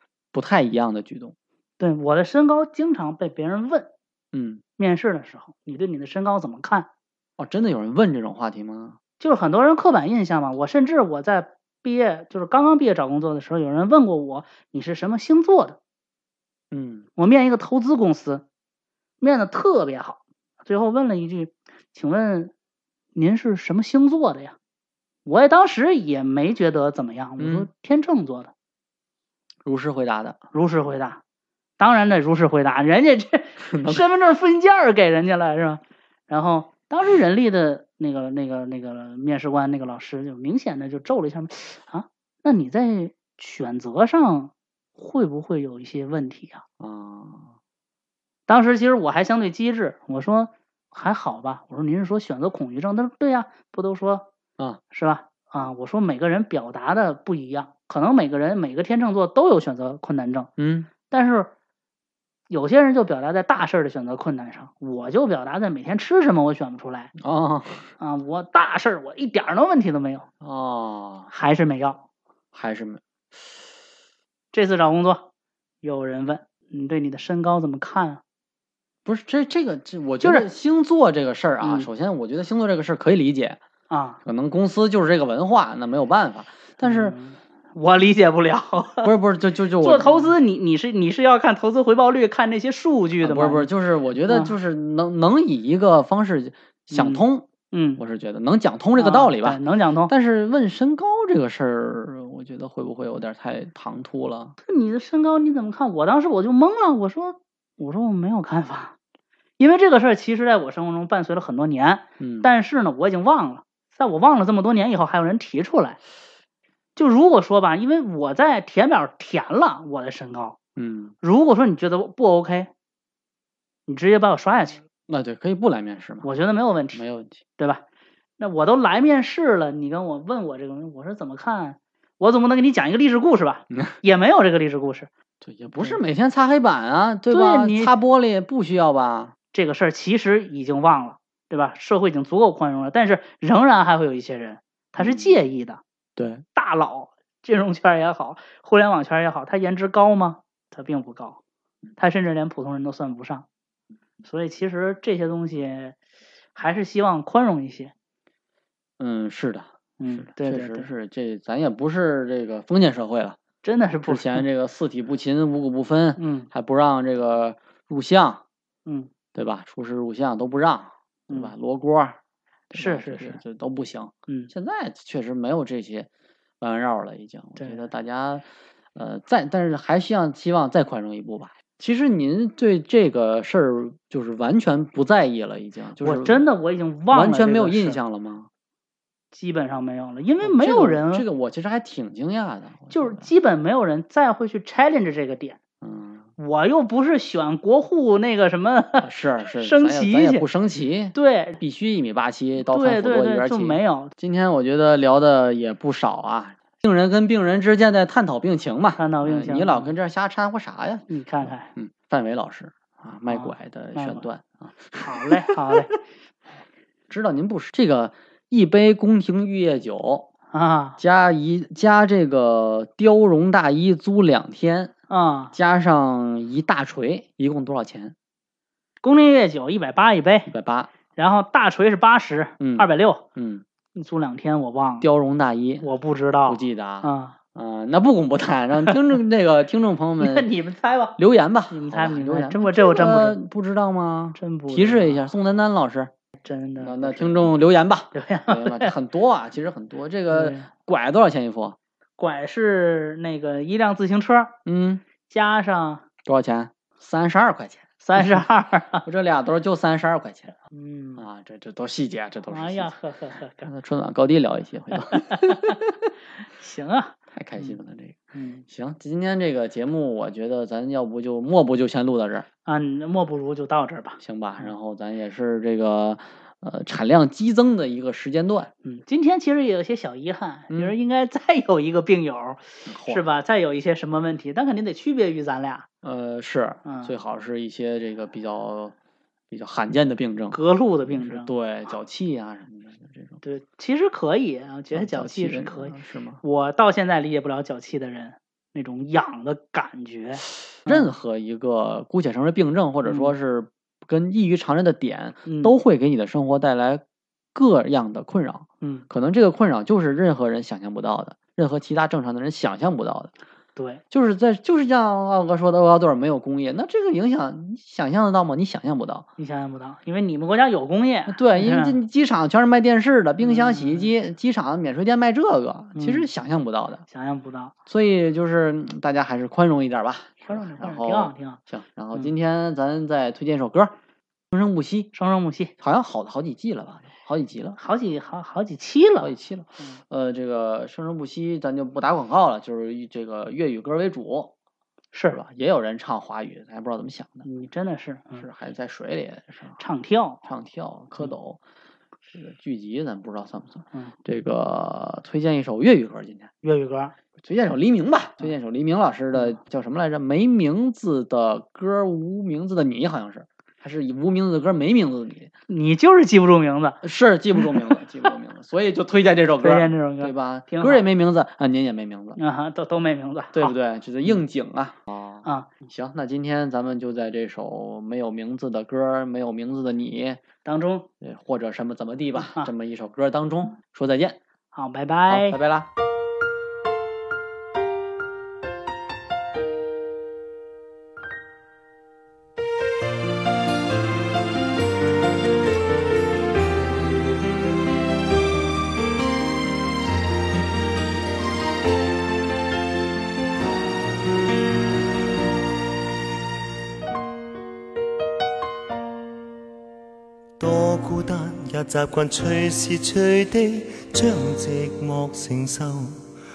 不太一样的举动。对我的身高经常被别人问，嗯，面试的时候，你对你的身高怎么看？哦，真的有人问这种话题吗？就是很多人刻板印象嘛。我甚至我在毕业，就是刚刚毕业找工作的时候，有人问过我你是什么星座的。嗯，我面一个投资公司，面的特别好，最后问了一句：“请问您是什么星座的呀？”我也当时也没觉得怎么样，我说嗯天秤座的，如实回答的，如实回答。当然得如实回答，人家这 身份证复印件儿给人家了是吧？然后当时人力的那个那个那个面试官那个老师就明显的就皱了一下眉啊，那你在选择上会不会有一些问题啊？啊，当时其实我还相对机智，我说还好吧，我说您是说选择恐惧症？他说对呀、不都说啊是吧？啊，我说每个人表达的不一样，可能每个人每个天秤座都有选择困难症，嗯，但是有些人就表达在大事儿的选择困难上，我就表达在每天吃什么我选不出来哦啊，我大事儿我一点儿的问题都没有，哦，还是没要。还是没这次找工作，有人问你对你的身高怎么看啊？不是这这个这，我就觉是得星座这个事儿啊，嗯首先我觉得星座这个事儿可以理解，啊，可能公司就是这个文化，那没有办法。但是、嗯我理解不了。不是不是就 就就我做投资，你你是你是要看投资回报率，看那些数据啊的不吗？是不是，，就是我觉得嗯就是能、能以一个方式想嗯通，嗯，我是觉得能讲通这个道理吧。啊对能讲通。但是问身高这个事儿，我觉得会不会有点太唐突了？但你的身高你怎么看？我当时我就懵了，我说我说我没有看法，因为这个事儿其实在我生活中伴随了很多年，嗯，但是呢，我已经忘了，在我忘了这么多年以后，还有人提出来。就如果说吧，因为我在填表填了我的身高，嗯，如果说你觉得不 OK，你直接把我刷下去，那对，可以不来面试嘛，我觉得没有问题。没有问题。？对吧？那我都来面试了，你跟我问我这个问题，我说怎么看？我总不能给你讲一个历史故事吧 也没有这个历史故事，对，也不是每天擦黑板啊，对对吧？你擦玻璃不需要吧？这个事儿其实已经忘了，对吧？社会已经足够宽容了，但是仍然还会有一些人他是介意的。对，大佬，金融圈也好，互联网圈也好，他颜值高吗？他并不高，他甚至连普通人都算不上。所以其实这些东西还是希望宽容一些。嗯，是的，嗯，对对确对实，是这，咱也不是这个封建社会了。真的是 不之前这，这个四体不勤，五谷不分，嗯还不让这个入相，嗯，对吧？出师入相都不让，对吧？罗锅儿，对是吧是这是这都不行。嗯，现在确实没有这些弯弯绕了，已经。我觉对得大家，呃，再但是还希望希望再宽容一步吧。其实您对这个事儿就是完全不在意了，已经，就是我真的我已经忘了，完全没有印，象了吗？基本上没有了，因为哦嗯这没有个人，这个我其实还挺惊讶的。我就觉是得基本没有人再会去 challenge 这个点。嗯，我又不是选国护那个什么， 啊是是，升咱也旗咱去也不升旗，对必须一米八七，刀对三斧对多一对，元就起。没有今天我觉得聊的也不少啊，病人跟病人之间在探讨病情嘛，看到嗯病情。你老跟这儿瞎掺和啥呀？你看看，嗯，范伟老师啊，卖啊拐的卖选拐段啊，好嘞好嘞知道您不是这个一杯宫廷玉液酒啊加一加这个貂绒大衣租两天，啊，加上一大锤，一共多少钱？宫廷烈酒一百八一一杯，百八。然后大锤是八十，嗯二百六，嗯，你租两天我忘了，貂绒大衣我不知道不记得啊啊，啊，那不公布答案，让听众那个听众朋友那 们你们猜吧，留言吧，你们好猜吧吧你们留猜言吧。这我这我真不个知不知道吗？真不提知示一下，道，宋丹丹老师，真的那不那知听众留言吧。对呀留言吧，这很多啊，其实很多。这个对拐多少钱一副？拐是那个一辆自行车嗯，加上多少钱？三十二块钱。三十二，啊 我这俩兜儿就三十二块钱嗯，啊，这这都细节，这都是哎细呀，节。呵呵呵呵，那春晚高低聊一期，回头 行 啊，太开心了。这个嗯行，今天这个节目，我觉得咱要不就莫不就先录到这儿，啊，你莫不如就到这儿吧，行吧？然后咱也是这个呃产量激增的一个时间段，嗯，今天其实也有些小遗憾，嗯觉得应该再 有一个病友嚯是？吧？再有一些什么问题，但肯定得区别于咱俩，呃，是嗯，最好是一些这个比较比较罕见的病症，隔路的就病嗯是症，对脚气啊什么的这种。对，其实可以啊，我觉得嗯脚气是嗯可以啊，是吗？我到现在理解不了脚气的人那种痒的感觉，任何一个姑且称之为病症，或者说是跟异于常人的点，嗯，都会给你的生活带来各样的困扰。嗯，可能这个困扰就是任何人想象不到的，任何其他正常的人想象不到的。对，就是就是在就是像奥哥说的，厄瓜多尔没有工业，那这个影响你想象得到吗？你想象不到。你想象不到，因为你们国家有工业，呃 对，因为是吧这机场全是卖电视的，冰箱、洗衣嗯机，机场免税店卖这个，其实嗯想象不到的。想象不到，所以就是嗯大家还是宽容一点吧，是观吧众这然观众挺好后挺好，行，然后嗯今天咱再推荐一首歌，《生生不息》，生生不息，好像好好几季了吧，好几集了，好几好好几期好几了，期了。嗯呃，这个《生生不息》咱就不打广告了，就是以这个粤语歌为主，是是？吧？也有人唱华语，咱也不知道怎么想的，你真的是嗯是还在水里是吧？唱跳，唱跳、蝌嗯蚪，这个剧集咱不知道算不算。嗯，这个推荐一首粤语歌，今天粤语歌，推荐一首黎明吧，推荐一首黎明老师嗯的叫什么来着？没名字的歌，无名字的你，好像是，还是以无名字的歌，没名字的你，你就是记不住名字，是记不住名字，记不住名字，所以就推荐这首歌， 推荐这首歌对吧？挺歌也好没名字啊，您也没名字，啊哈，都都没名字，对好嗯不对？这是应景啊。啊？行，那今天咱们就在这首没有名字的歌，没有名字的你，当中，呃或者什么怎么地吧，啊这么一首歌当中说再见，好，拜好，拜拜。拜啦。多孤单，也習慣隨時隨地將寂寞承受。